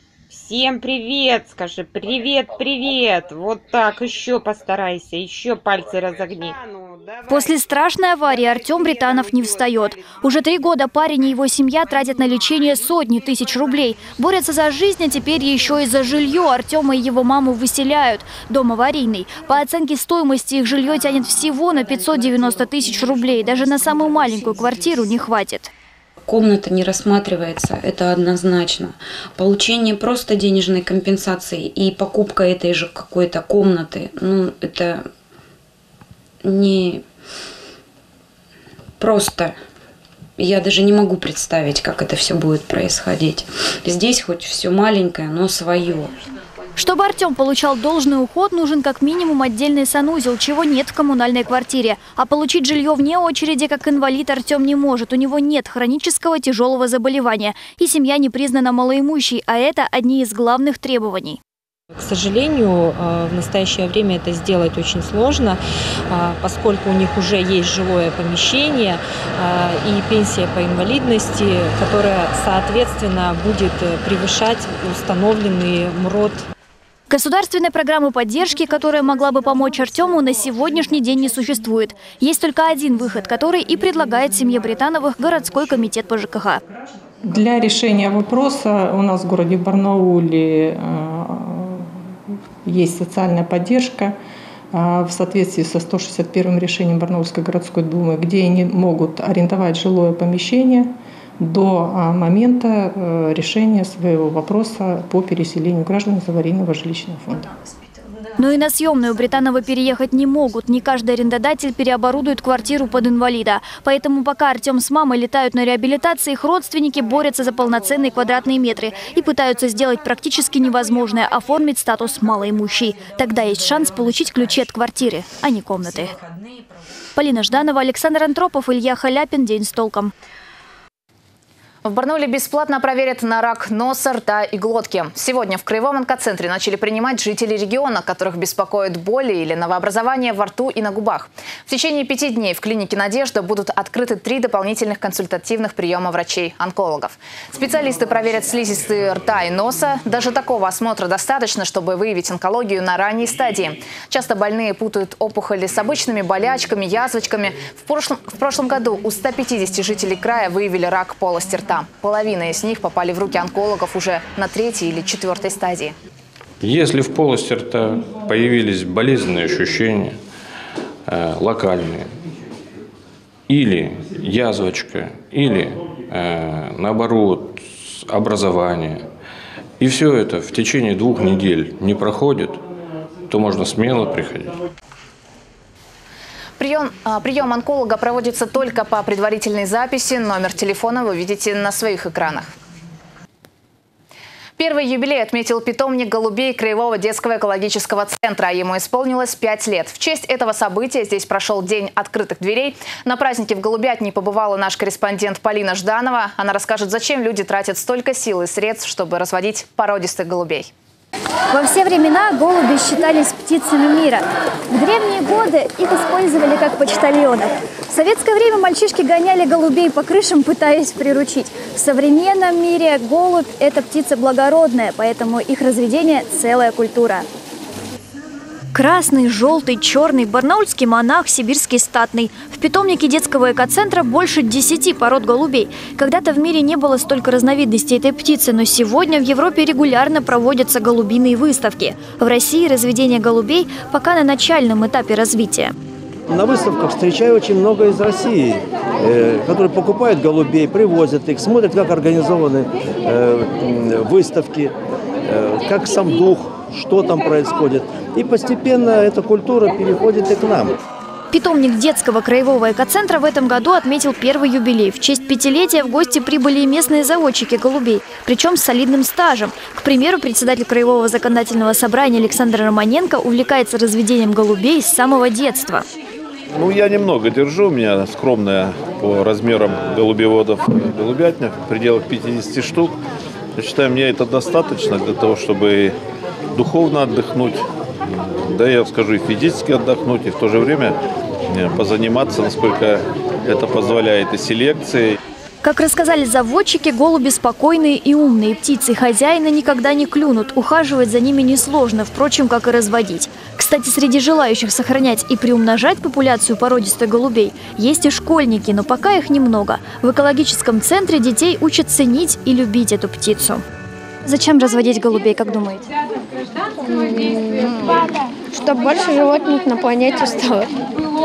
Всем привет, скажи привет, привет. Вот так, еще постарайся, еще пальцы разогни. После страшной аварии Артем Британов не встает. Уже три года парень и его семья тратят на лечение сотни тысяч рублей. Борются за жизнь, а теперь еще и за жилье. Артема и его маму выселяют. Дом аварийный. По оценке стоимости их жилье тянет всего на 590 тысяч рублей. Даже на самую маленькую квартиру не хватит комната не рассматривается, это однозначно. Получение просто денежной компенсации и покупка этой же какой-то комнаты, ну, это не просто. Я даже не могу представить, как это все будет происходить. Здесь хоть все маленькое, но свое. Чтобы Артем получал должный уход, нужен как минимум отдельный санузел, чего нет в коммунальной квартире. А получить жилье вне очереди, как инвалид, Артем не может. У него нет хронического тяжелого заболевания. И семья не признана малоимущей, а это одни из главных требований. К сожалению, э, в настоящее время это сделать очень сложно, э, поскольку у них уже есть жилое помещение э, и пенсия по инвалидности, которая, соответственно, будет превышать установленный МРОД Государственной программы поддержки, которая могла бы помочь Артему, на сегодняшний день не существует. Есть только один выход, который и предлагает семье Британовых городской комитет по ЖКХ. Для решения вопроса у нас в городе Барнауле э, есть социальная поддержка э, в соответствии со 161 решением Барнаульской городской думы, где они могут арендовать жилое помещение – до а, момента э, решения своего вопроса по переселению граждан из аварийного жилищного фонда. Но и на съемную Британова переехать не могут. Не каждый арендодатель переоборудует квартиру под инвалида. Поэтому пока Артем с мамой летают на реабилитации, их родственники борются за полноценные квадратные метры и пытаются сделать практически невозможное – оформить статус малоимущий. Тогда есть шанс получить ключи от квартиры, а не комнаты. Полина Жданова, Александр Антропов, Илья Халяпин. День с толком. В Барнауле бесплатно проверят на рак носа, рта и глотки. Сегодня в Краевом онкоцентре начали принимать жители региона, которых беспокоят боли или новообразования во рту и на губах. В течение пяти дней в клинике «Надежда» будут открыты три дополнительных консультативных приема врачей-онкологов. Специалисты проверят слизистые рта и носа. Даже такого осмотра достаточно, чтобы выявить онкологию на ранней стадии. Часто больные путают опухоли с обычными болячками, язвочками. В прошлом, в прошлом году у 150 жителей края выявили рак полости рта рта. Половина из них попали в руки онкологов уже на третьей или четвертой стадии. Если в полости рта появились болезненные ощущения, э, локальные, или язвочка, или э, наоборот образование, и все это в течение двух недель не проходит, то можно смело приходить. Прием, а, прием онколога проводится только по предварительной записи. Номер телефона вы видите на своих экранах. Первый юбилей отметил питомник голубей Краевого детского экологического центра. Ему исполнилось пять лет. В честь этого события здесь прошел День открытых дверей. На празднике в Голубятне побывала наш корреспондент Полина Жданова. Она расскажет, зачем люди тратят столько сил и средств, чтобы разводить породистых голубей. Во все времена голуби считались птицами мира. В древние годы их использовали как почтальонов. В советское время мальчишки гоняли голубей по крышам, пытаясь приручить. В современном мире голубь – это птица благородная, поэтому их разведение – целая культура. Красный, желтый, черный, барнаульский монах, сибирский статный. В питомнике детского экоцентра больше 10 пород голубей. Когда-то в мире не было столько разновидностей этой птицы, но сегодня в Европе регулярно проводятся голубиные выставки. В России разведение голубей пока на начальном этапе развития. На выставках встречаю очень много из России, э, которые покупают голубей, привозят их, смотрят, как организованы э, выставки, э, как сам дух что там происходит. И постепенно эта культура переходит и к нам. Питомник детского краевого экоцентра в этом году отметил первый юбилей. В честь пятилетия в гости прибыли и местные заводчики голубей, причем с солидным стажем. К примеру, председатель Краевого законодательного собрания Александр Романенко увлекается разведением голубей с самого детства. Ну, я немного держу, у меня скромная по размерам голубеводов голубятня, в пределах 50 штук. Я считаю, мне это достаточно для того, чтобы духовно отдохнуть, да, я скажу, и физически отдохнуть, и в то же время э, позаниматься, насколько это позволяет, и селекцией. Как рассказали заводчики, голуби спокойные и умные птицы. Хозяина никогда не клюнут. Ухаживать за ними несложно, впрочем, как и разводить. Кстати, среди желающих сохранять и приумножать популяцию породистых голубей есть и школьники, но пока их немного. В экологическом центре детей учат ценить и любить эту птицу. Зачем разводить голубей, как думаете? Чтобы больше животных на планете стало.